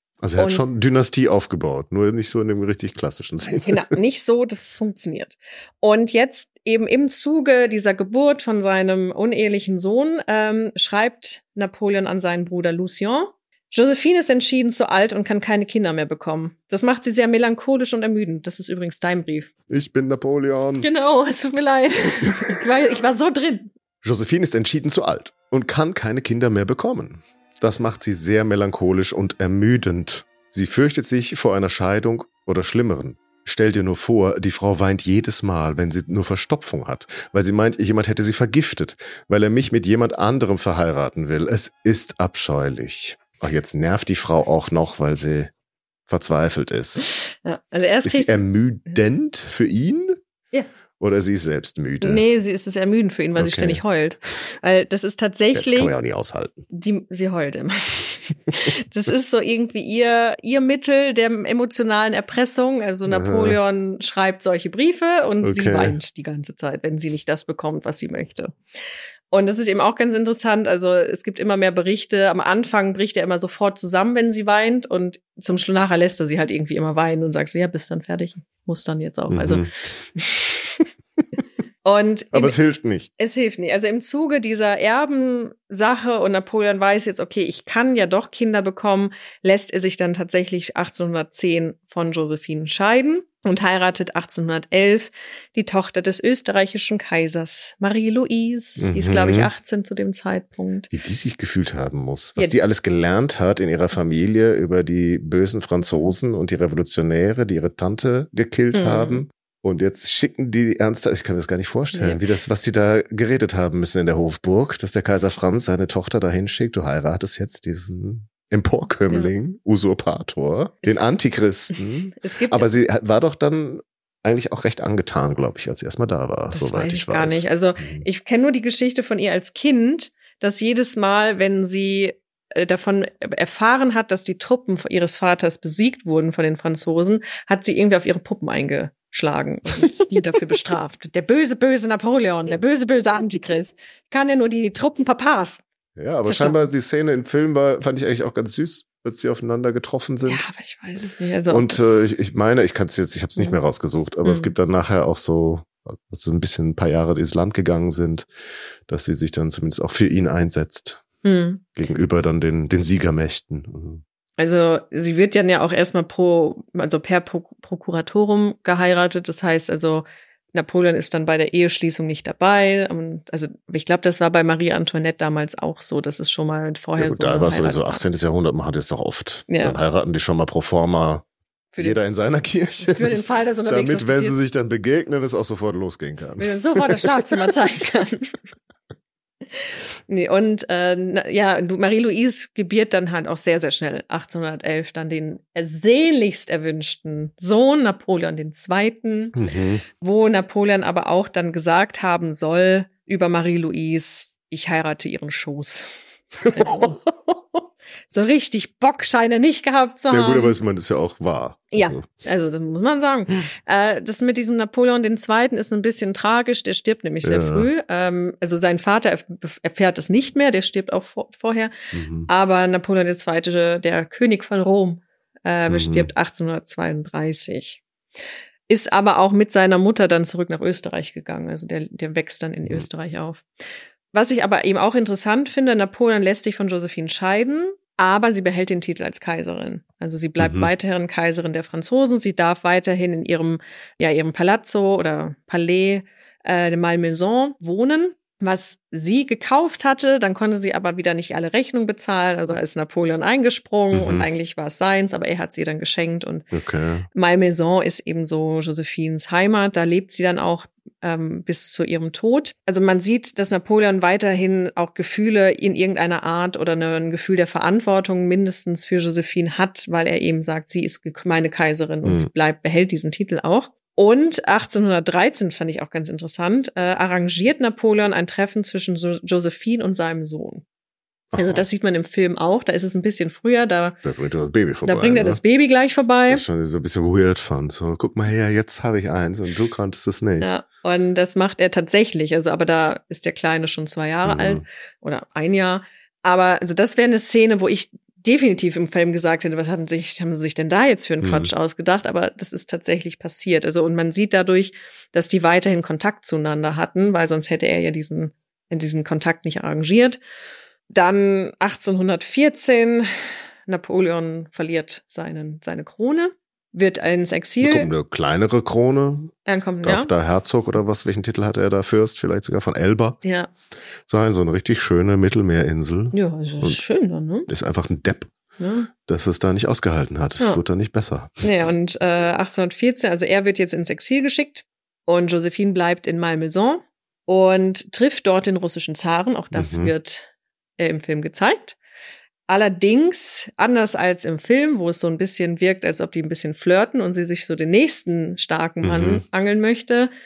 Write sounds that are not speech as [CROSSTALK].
Also er hat schon Dynastie aufgebaut, nur nicht so in dem richtig klassischen Sinn. Genau, [LAUGHS] nicht so, dass es funktioniert. Und jetzt eben im Zuge dieser Geburt von seinem unehelichen Sohn ähm, schreibt Napoleon an seinen Bruder Lucien, Josephine ist entschieden zu alt und kann keine Kinder mehr bekommen. Das macht sie sehr melancholisch und ermüdend. Das ist übrigens dein Brief. Ich bin Napoleon. Genau, es tut mir leid. [LAUGHS] ich, war, ich war so drin. Josephine ist entschieden zu alt und kann keine Kinder mehr bekommen. Das macht sie sehr melancholisch und ermüdend. Sie fürchtet sich vor einer Scheidung oder Schlimmeren. Stell dir nur vor, die Frau weint jedes Mal, wenn sie nur Verstopfung hat, weil sie meint, jemand hätte sie vergiftet, weil er mich mit jemand anderem verheiraten will. Es ist abscheulich. Ach, jetzt nervt die Frau auch noch, weil sie verzweifelt ist. Ja, also erst ist sie ermüdend für ihn? Ja. Oder sie ist selbst müde? Nee, sie ist es ermüdend für ihn, weil okay. sie ständig heult. Weil das ist tatsächlich. Das kann man ja auch nie aushalten. Die, sie heult immer. [LAUGHS] das ist so irgendwie ihr, ihr Mittel der emotionalen Erpressung. Also Napoleon Aha. schreibt solche Briefe und okay. sie weint die ganze Zeit, wenn sie nicht das bekommt, was sie möchte. Und das ist eben auch ganz interessant. Also es gibt immer mehr Berichte. Am Anfang bricht er immer sofort zusammen, wenn sie weint. Und zum Schluss nachher lässt er sie halt irgendwie immer weinen und sagt so, ja, bist dann fertig. Muss dann jetzt auch. Also mhm. Also [LAUGHS] Und Aber im, es hilft nicht. Es hilft nicht. Also im Zuge dieser Erbensache und Napoleon weiß jetzt, okay, ich kann ja doch Kinder bekommen, lässt er sich dann tatsächlich 1810 von Josephine scheiden und heiratet 1811 die Tochter des österreichischen Kaisers, Marie-Louise. Mhm. Die ist, glaube ich, 18 zu dem Zeitpunkt. Wie die sich gefühlt haben muss. Was ja. die alles gelernt hat in ihrer Familie über die bösen Franzosen und die Revolutionäre, die ihre Tante gekillt mhm. haben. Und jetzt schicken die ernsthaft, ich kann mir das gar nicht vorstellen, ja. wie das, was die da geredet haben müssen in der Hofburg, dass der Kaiser Franz seine Tochter dahin schickt, du heiratest jetzt diesen Emporkömmling, ja. Usurpator, den Antichristen. [LAUGHS] Aber sie war doch dann eigentlich auch recht angetan, glaube ich, als sie erstmal da war, das soweit weiß ich, ich weiß. gar nicht. Also mhm. ich kenne nur die Geschichte von ihr als Kind, dass jedes Mal, wenn sie äh, davon erfahren hat, dass die Truppen ihres Vaters besiegt wurden von den Franzosen, hat sie irgendwie auf ihre Puppen einge schlagen und die dafür bestraft. Der böse, böse Napoleon, der böse, böse Antichrist, kann ja nur die Truppen verpassen. Ja, aber scheinbar die Szene im Film war, fand ich eigentlich auch ganz süß, als sie aufeinander getroffen sind. Ja, aber ich weiß es nicht. Also und äh, ich, ich meine, ich kann es jetzt, ich habe es nicht mehr rausgesucht, aber mhm. es gibt dann nachher auch so so ein bisschen ein paar Jahre ins Land gegangen sind, dass sie sich dann zumindest auch für ihn einsetzt. Mhm. Gegenüber dann den, den Siegermächten. Also sie wird dann ja auch erstmal pro, also per pro Prokuratorum geheiratet. Das heißt also, Napoleon ist dann bei der Eheschließung nicht dabei. Also ich glaube, das war bei Marie Antoinette damals auch so, dass es schon mal vorher ja, gut, so. Da war sowieso 18. Jahrhundert, man hat es doch oft. Ja. Dann heiraten die schon mal pro forma für jeder in seiner Kirche. Für den Fall, dass [LAUGHS] unterwegs Damit, wenn sie sich dann begegnen, es auch sofort losgehen kann. Wenn sofort das Schlafzimmer [LAUGHS] zeigen kann. [LAUGHS] nee, und äh, ja, Marie-Louise gebiert dann halt auch sehr, sehr schnell 1811 dann den sehnlichst erwünschten Sohn Napoleon II., mhm. wo Napoleon aber auch dann gesagt haben soll über Marie-Louise, ich heirate ihren Schoß. [LAUGHS] [LAUGHS] so richtig Bock scheine nicht gehabt zu haben. Ja gut, aber man ist ja auch wahr. Ja, also, also das muss man sagen. äh, das mit diesem Napoleon II. ist ein bisschen tragisch. Der stirbt nämlich sehr ja. früh. Ähm, also sein Vater erfährt es nicht mehr. Der stirbt auch vor, vorher. Mhm. Aber Napoleon II., der König von Rom, äh, mhm. stirbt 1832 ist aber auch mit seiner Mutter dann zurück nach Österreich gegangen. Also der, der wächst dann in mhm. Österreich auf. Was ich aber eben auch interessant finde, Napoleon lässt sich von Josephine scheiden, aber sie behält den Titel als Kaiserin. Also sie bleibt mhm. weiterhin Kaiserin der Franzosen. Sie darf weiterhin in ihrem, ja, ihrem Palazzo oder Palais äh, de Malmaison wohnen was sie gekauft hatte, dann konnte sie aber wieder nicht alle Rechnungen bezahlen, also ist Napoleon eingesprungen mhm. und eigentlich war es seins, aber er hat sie dann geschenkt und okay. Malmaison ist eben so Josephines Heimat, da lebt sie dann auch ähm, bis zu ihrem Tod. Also man sieht, dass Napoleon weiterhin auch Gefühle in irgendeiner Art oder ein Gefühl der Verantwortung mindestens für Josephine hat, weil er eben sagt, sie ist meine Kaiserin und mhm. sie bleibt, behält diesen Titel auch. Und 1813 fand ich auch ganz interessant, äh, arrangiert Napoleon ein Treffen zwischen so Josephine und seinem Sohn. Also das sieht man im Film auch. Da ist es ein bisschen früher. Da, da bringt er das Baby vorbei. Da bringt er ne? das Baby gleich vorbei. Was schon so ein bisschen weird fand. So, guck mal her, jetzt habe ich eins und du konntest es nicht. Ja, und das macht er tatsächlich. Also, aber da ist der Kleine schon zwei Jahre mhm. alt oder ein Jahr. Aber also das wäre eine Szene, wo ich definitiv im Film gesagt hätte, was hatten sich, haben sie sich denn da jetzt für einen mhm. Quatsch ausgedacht? Aber das ist tatsächlich passiert. Also, und man sieht dadurch, dass die weiterhin Kontakt zueinander hatten, weil sonst hätte er ja diesen, diesen Kontakt nicht arrangiert. Dann 1814, Napoleon verliert seinen, seine Krone wird ins Exil. Bekommt eine kleinere Krone. Er kommt, Darf ja. da Herzog oder was? Welchen Titel hatte er da? Fürst, vielleicht sogar von Elba. Ja. Sein, so eine richtig schöne Mittelmeerinsel. Ja, ist und schön dann, ne? Ist einfach ein Depp. Ja. Dass es da nicht ausgehalten hat. Es ja. wird dann nicht besser. Ja, und äh, 1814, also er wird jetzt ins Exil geschickt und Josephine bleibt in Malmaison und trifft dort den russischen Zaren. Auch das mhm. wird äh, im Film gezeigt. Allerdings, anders als im Film, wo es so ein bisschen wirkt, als ob die ein bisschen flirten und sie sich so den nächsten starken Mann mhm. angeln möchte.